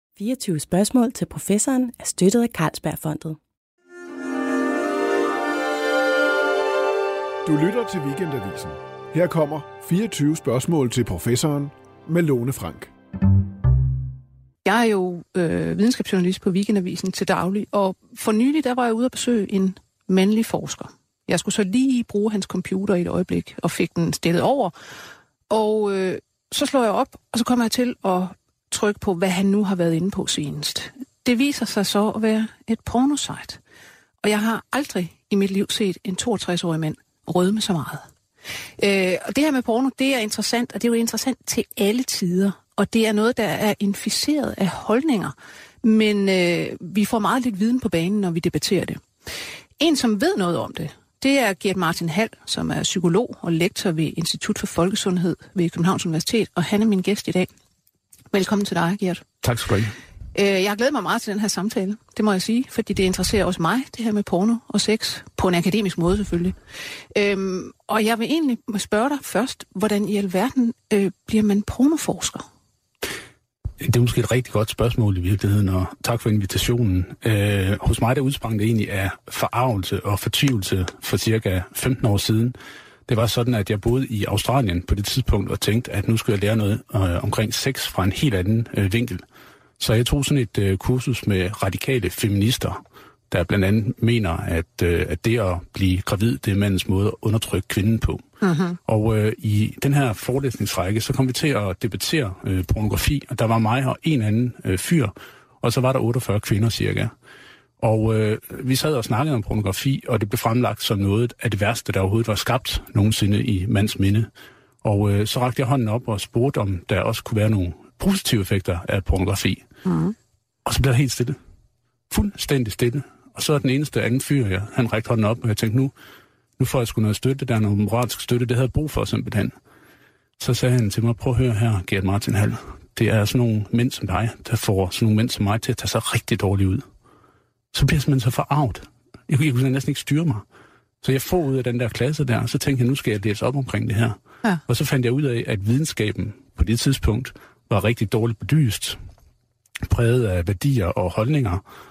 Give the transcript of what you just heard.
24 spørgsmål til professoren er støttet af Carlsbergfondet. Du lytter til Weekendavisen. Her kommer 24 spørgsmål til professoren med Lone Frank. Jeg er jo øh, videnskabsjournalist på Weekendavisen til daglig, og for nylig der var jeg ude at besøge en mandlig forsker. Jeg skulle så lige bruge hans computer i et øjeblik, og fik den stillet over. Og øh, så slår jeg op, og så kommer jeg til at trykke på, hvad han nu har været inde på senest. Det viser sig så at være et pornosite. Og jeg har aldrig i mit liv set en 62-årig mand rødme så meget. Øh, og det her med porno, det er interessant, og det er jo interessant til alle tider. Og det er noget, der er inficeret af holdninger. Men øh, vi får meget lidt viden på banen, når vi debatterer det. En, som ved noget om det, det er Gert Martin Hall, som er psykolog og lektor ved Institut for Folkesundhed ved Københavns Universitet, og han er min gæst i dag. Velkommen til dig, Gert. Tak skal du have. Øh, jeg har glædet mig meget til den her samtale, det må jeg sige, fordi det interesserer også mig, det her med porno og sex, på en akademisk måde selvfølgelig. Øhm, og jeg vil egentlig spørge dig først, hvordan i alverden øh, bliver man pornoforsker? Det er måske et rigtig godt spørgsmål i virkeligheden, og tak for invitationen. Øh, hos mig der udsprang det egentlig af forarvelse og fortvivlelse for cirka 15 år siden. Det var sådan, at jeg boede i Australien på det tidspunkt og tænkte, at nu skulle jeg lære noget øh, omkring sex fra en helt anden øh, vinkel. Så jeg tog sådan et øh, kursus med radikale feminister, der blandt andet mener, at, øh, at det at blive gravid, det er mandens måde at undertrykke kvinden på. Uh-huh. Og øh, i den her forelæsningsrække, så kom vi til at debattere øh, pornografi, og der var mig og en anden øh, fyr, og så var der 48 kvinder cirka. Og øh, vi sad og snakkede om pornografi, og det blev fremlagt som noget af det værste, der overhovedet var skabt nogensinde i mands minde. Og øh, så rakte jeg hånden op og spurgte, om der også kunne være nogle positive effekter af pornografi. Uh-huh. Og så blev der helt stille. Fuldstændig stille. Og så er den eneste anden fyr, ja, han rækte hånden op, og jeg tænkte, nu, nu får jeg sgu noget støtte, der er noget moralsk støtte, det havde jeg brug for simpelthen. Så sagde han til mig, prøv at høre her, Gert Martin Hall. Det er sådan nogle mænd som dig, der får sådan nogle mænd som mig til at tage sig rigtig dårligt ud. Så bliver jeg simpelthen så forarvet. Jeg, jeg kunne næsten ikke styre mig. Så jeg får ud af den der klasse der, og så tænkte jeg, nu skal jeg læse op omkring det her. Ja. Og så fandt jeg ud af, at videnskaben på det tidspunkt var rigtig dårligt belyst, præget af værdier og holdninger,